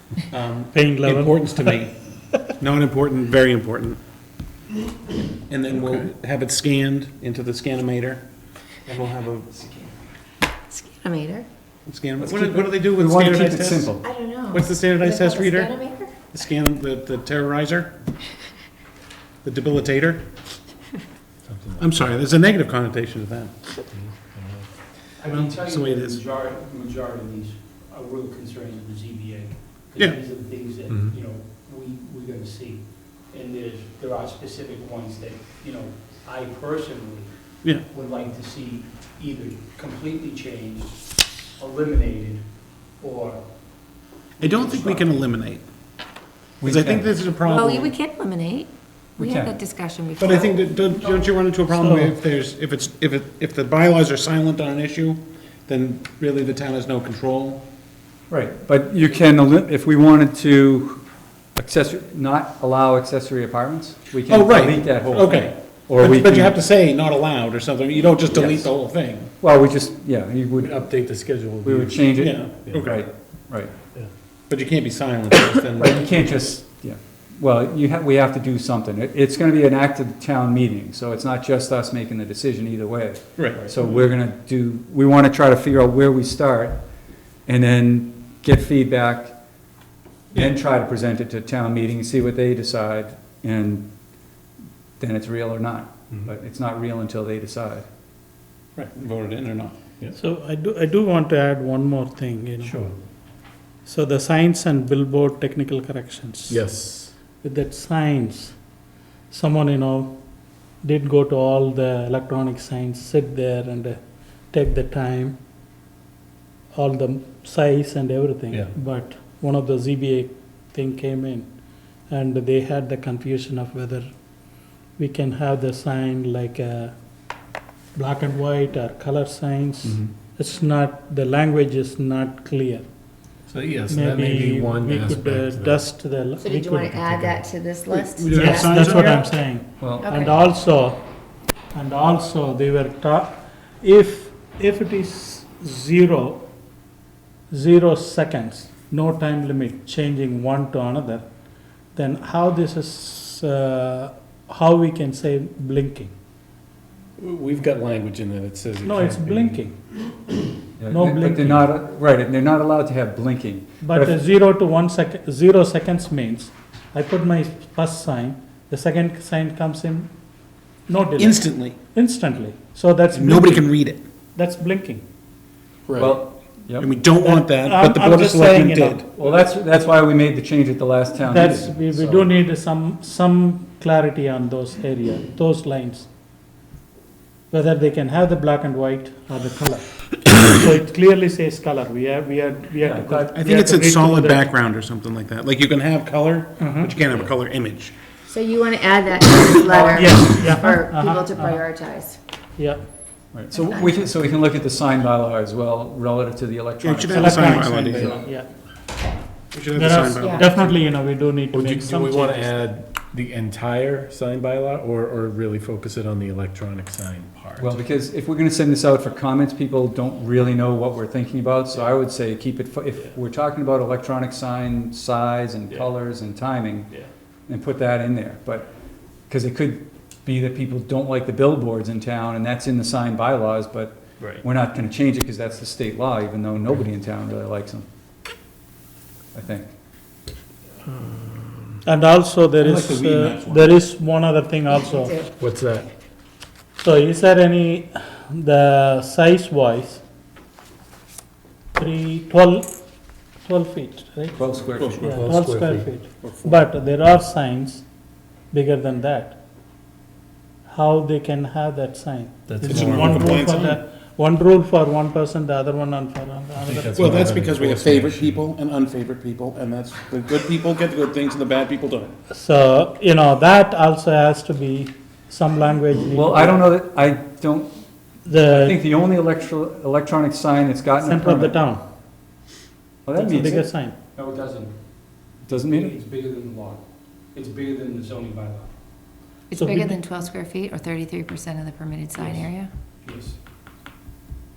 um, Pain level. importance to me. Not important, very important. And then we'll have it scanned into the scanometer, and we'll have a Scanometer? scan, what Let's do keep what do they do We with want to keep standardized it tests? simple. I don't know. What's the standardized Is it test called a reader? Scanometer? The scan, the the terrorizer? The debilitator? I'm sorry, there's a negative connotation to that. I can tell it's the way you it the is. majority, majority of these are real concerns of the ZBA. 'cause Yeah. Mm-hmm. These are the things that, Mhm. you know, we, we're gonna see. And there's, there are specific ones that, you know, I personally Yeah. would like to see either completely changed, eliminated, or, I don't think we can eliminate, because I think this is a problem. Well, Oh, you- we can eliminate. We We had can. that discussion before. But I think that, don't, don't you run into a problem where So- if there's, if it's, if it, if the bylaws are silent on an issue, then really the town has no control? Right, but you can, elim- if we wanted to accessory, not allow accessory apartments, we can Oh, right. delete that whole thing. Okay. Or we But, but you have to can, say not allowed or something, you don't just delete Yes. the whole thing. well, we just, yeah, you would, Update the schedule. we would change it. Yeah, okay. Right, right. But you can't be silent, because Right, then, you can't just, yeah, well, you have, we have to do something. It, it's gonna be an active town meeting, so it's not just us making the decision either way. right. So we're gonna do, we wanna try to figure out where we start, and then get feedback, then try to present it to town meeting, see what they decide, and then it's real or not. Mm-hmm. But it's not real until they decide. Right, voted in or not. So I do, I do want to add one more thing, you know. Sure. So the signs and billboard technical corrections. Yes. With that signs, someone, you know, did go to all the electronic signs, sit there and uh, take the time, all the size and everything. Yeah. But one of the ZBA thing came in and they had the confusion of whether we can have the sign like a black and white or color signs. Mm-hmm. It's not, the language is not clear. So yes, that may Maybe be one we could uh, aspect. that- dust the. So did you want to add that to this list? we do have Yes, signs that's on what there? I'm saying. Well, Okay. And also, and also they were taught, if, if it is zero, zero seconds, no time limit, changing one to another, then how this is, uh, how we can say blinking? We've got language in there that says. it No, it's can't be. blinking, yeah, No but they're blinking. not, right, and they're not allowed to have blinking. but uh, zero to one second, zero seconds means, I put my first sign, the second sign comes in, no delay. Instantly, instantly. So that's nobody blinking. can read it, That's blinking. Right. Well, and yep, we don't want that, I'm- but the I'm Board of just saying, Selectmen you know, did. well, that's, that's why we made the change at the last Ah, town meeting. That's, we, we so- do need some, some clarity on those area, those lines. Whether they can have the black and white or the color. So it clearly says color, we have, we have, we have to. Yeah, I- I we I have think it's to a read through solid the- background or something like that, like you can have color, Mhm. but you can't have a color image. So you want to add that to Oh, this letter? Yes, yeah. For uh-huh, people to uh-huh. prioritize? Yeah, Right, so we can, so we can look at the sign bylaw as well, relative to the electronic. should sign. have a sign electronic bylaw, sign do you? bylaw, yeah. We should have the There sign yeah. bylaw. are, definitely, you know, we do need to Would you, make do some we want to changes. add the entire sign bylaw or, or really focus it on the electronic sign part? Well, because if we're gonna send this out for comments, people don't really know what we're thinking about, so I would say keep it, fo- if we're talking about electronic sign size and Yeah. colors and timing, Yeah. and put that in there, but, cause it could be that people don't like the billboards in town, and that's in the sign bylaws, but Right. we're not gonna change it, cause that's the state law, even though nobody in town really likes them. I think. And also, there I like is, the weed uh, match one. there is one other thing also. Too. What's that? So is there any, the size wise, three, twelve, twelve feet, right? Twelve square feet. Yeah, Twelve twelve square square feet. feet. But there are signs bigger than that. How they can have that sign? That's It's more of a one rule compliance for the, one rule for one person, the other one on for another. That's Well, more that's of an because we have enforcement favorite issue. people and unfavored people, and that's, the good people get the good things and the bad people don't. So, you know, that also has to be some language. need- Well, I don't know that, I don't, I think The the only electro, electronic sign that's gotten a center of the permit. town, Well, that that's the means bigger it. sign. no, it doesn't. Doesn't mean it. It's bigger than the law. It's bigger than the zoning bylaw, It's So we bigger do- than 12 square feet or 33% of the permitted sign area? yes.